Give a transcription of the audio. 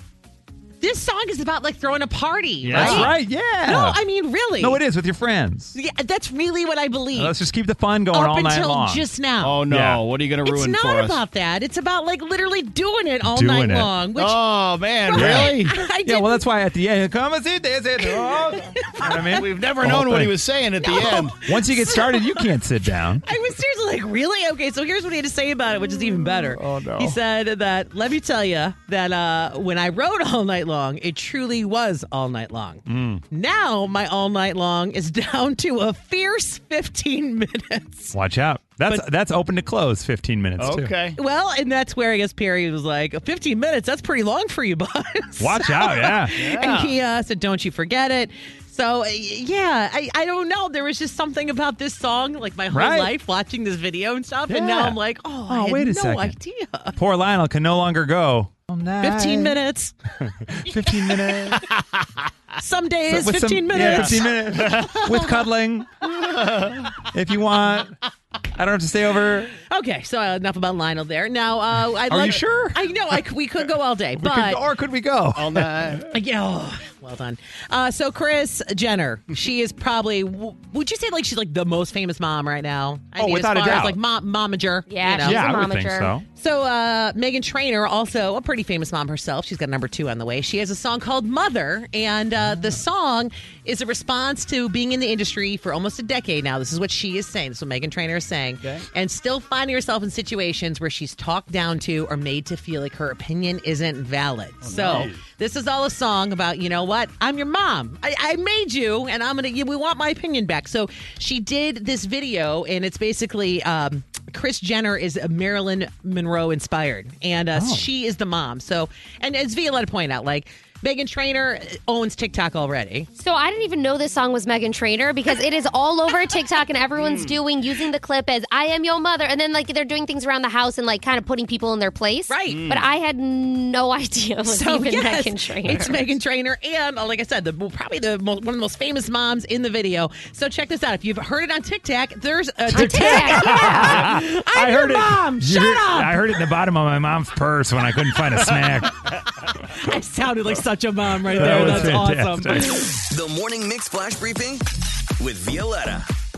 This song is about like throwing a party. Yeah. That's right, yeah. No, I mean really. No, it is with your friends. Yeah, that's really what I believe. Let's just keep the fun going Up all night until long. just now. Oh no, Yeah. what are you going to it's ruin not for us? about that. It's about like literally doing it all night Doing it. long. Which, oh man, Yeah. really? yeah, well, that's why at the end, come and see this. It, oh, you know what I mean? We've never The whole known what he thing. was saying at the end. Once you get started, you can't sit down. I was seriously like, really? Okay, so here's what he had to say about it, which is even better. Oh, no. He said that, let me tell you that uh, when I rode all night long, it truly was all night long. Mm. Now my all night long is down to a fierce 15 minutes. Watch out. That's that's open to close 15 minutes, too. Well, and that's where I guess Perry was like, 15 minutes, that's pretty long for you, bud. Watch out, yeah. And he uh, said, don't you forget it. So, uh, yeah, I, I don't know. There was just something about this song, like my whole Right. life watching this video and stuff. And now Yeah. I'm like, oh, I Oh, had wait a no second. idea. Poor Lionel can no longer go. 15 minutes. 15 minutes. Some days, With some- 15 Yeah, minutes. 15 minutes. With cuddling, if you want. I don't have to stay over. okay, so uh, enough about Lionel there. Now, uh, I Are you like- sure? I know I c we could go all day, We could, but. or could we go? All night. yeah, oh, well done. Uh, so, Chris Jenner, she is probably, w- would you say like she's like the most famous mom right now? I Oh, mean, without a as far doubt. As, like mom, momager. Yeah, you know? she's Yeah, a I would think momager. so. So, uh, Megan Trainor, also a pretty famous mom herself, she's got number two on the way. She has a song called Mother, and uh, Ah. the song is a response to being in the industry for almost a decade now. This is what she is saying. This is what Megan Trainor is saying, Okay. and still finding herself in situations where she's talked down to or made to feel like her opinion isn't valid. so, Oh, nice. this is all a song about you know what? I'm your mom. I, I made you, and I'm gonna. You, we want my opinion back. So she did this video, and it's basically. Um, Chris Jenner is a Marilyn Monroe inspired, and uh, Oh. she is the mom. So, and as Violetta pointed out, like Megan Trainor owns TikTok already. So I didn't even know this song was Megan Trainor because it is all over TikTok and everyone's Mm. doing using the clip as "I am your mother," and then like they're doing things around the house and like kind of putting people in their place. Right. Mm. But I had no idea it was So, even yes, Megan Trainor. It's Megan Trainor, and uh, like I said, the, well, probably the mo- one of the most famous moms in the video. So check this out. If you've heard it on TikTok, there's a yeah. I'm your mom. You Shut heard- up. I heard it in the bottom of my mom's purse when I couldn't find a snack. I sounded like such a mom right That there. was That's awesome. fantastic. The morning mix flash briefing with Violetta.